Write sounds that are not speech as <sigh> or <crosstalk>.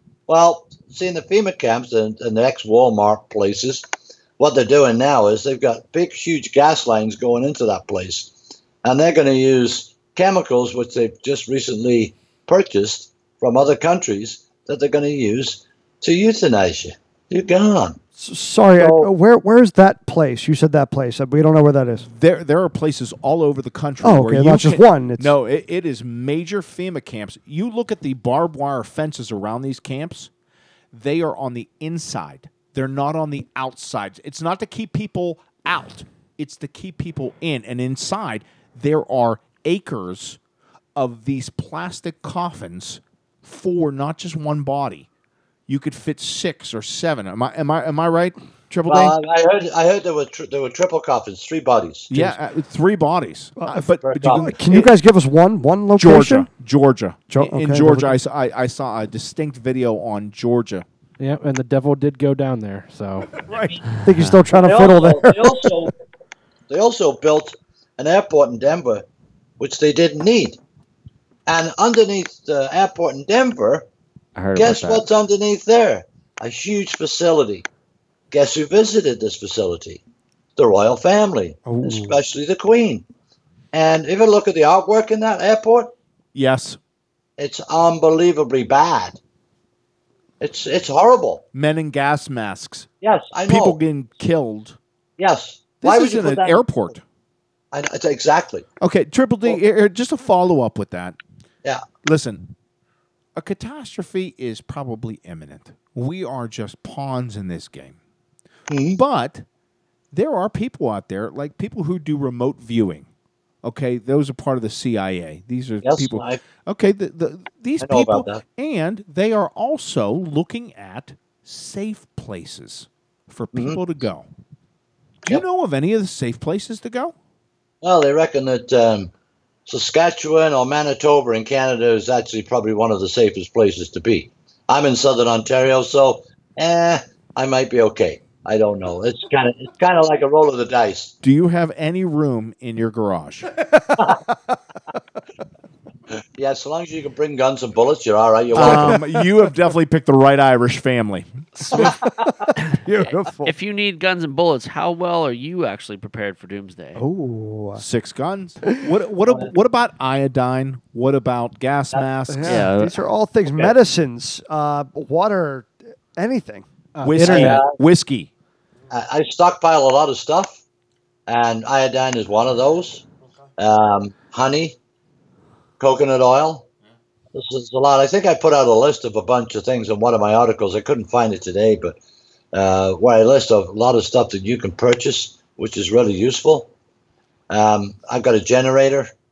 Well, see, in the FEMA camps and, and the ex Walmart places, what they're doing now is they've got big, huge gas lines going into that place. And they're going to use chemicals, which they've just recently purchased from other countries, that they're going to use to euthanize you. You're gone. S- Sorry, I- where where is that place? You said that place. Uh, We don't know where that is. There, there are places all over the country. Oh, where okay, you not just can- one, it's- no, it, it is major FEMA camps. You look at the barbed wire fences around these camps; they are on the inside. They're not on the outside. It's not to keep people out; it's to keep people in. And inside, there are acres of these plastic coffins for not just one body. You could fit six or seven. Am I? Am I? Am I right? Triple D. Well, Uh, I I heard, I heard there, were tri- there were triple coffins, three bodies. Yeah, uh, three bodies. Uh, but, but you can, Can you guys give us one one location? Georgia, Georgia, Jo- In- in okay, Georgia, there we I, s- I- I saw a distinct video on Georgia. Yeah, and the devil did go down there. So I think you're still trying They to fiddle also, there. they also they also built an airport in Denver, which they didn't need. And underneath the airport in Denver, I heard guess about that. what's underneath there? A huge facility. Guess who visited this facility? The royal family, Oh. especially the Queen. And if you look at the artwork in that airport, Yes, it's unbelievably bad. It's it's horrible. men in gas masks, Yes, I know. people getting killed. yes. This Why would is you in put an that- airport. I know, it's exactly. Okay, Triple D, here- here, just a follow up with that. Yeah. Listen, a catastrophe is probably imminent. We are just pawns in this game. Mm-hmm. But there are people out there, like people who do remote viewing. Okay, those are part of the CIA. These are Yes, people. I- okay, the, the, these I know people, about that. and they are also looking at safe places for people to go. Do Mm-hmm. Yep. you know of any of the safe places to go? Well, they reckon that um, Saskatchewan or Manitoba in Canada is actually probably one of the safest places to be. I'm in southern Ontario, so eh, I might be okay. I don't know. It's kind of it's kind of like a roll of the dice. Do you have any room in your garage? Yeah, so long as you can bring guns and bullets, you're all right. You're welcome. um, <laughs> you have definitely picked the right Irish family. Beautiful. If you need guns and bullets, how well are you actually prepared for doomsday? Oh, Six guns. What what ab- what about iodine? What about gas masks? yeah. Yeah. These are all things medicines, uh, water, anything. Whiskey. internet. Whiskey. I, I stockpile a lot of stuff, and iodine is one of those. Um, honey, coconut oil. This is a lot. I think I put out a list of a bunch of things in one of my articles. I couldn't find it today, but uh, where I list of a lot of stuff that you can purchase, which is really useful. Um, I've got a generator,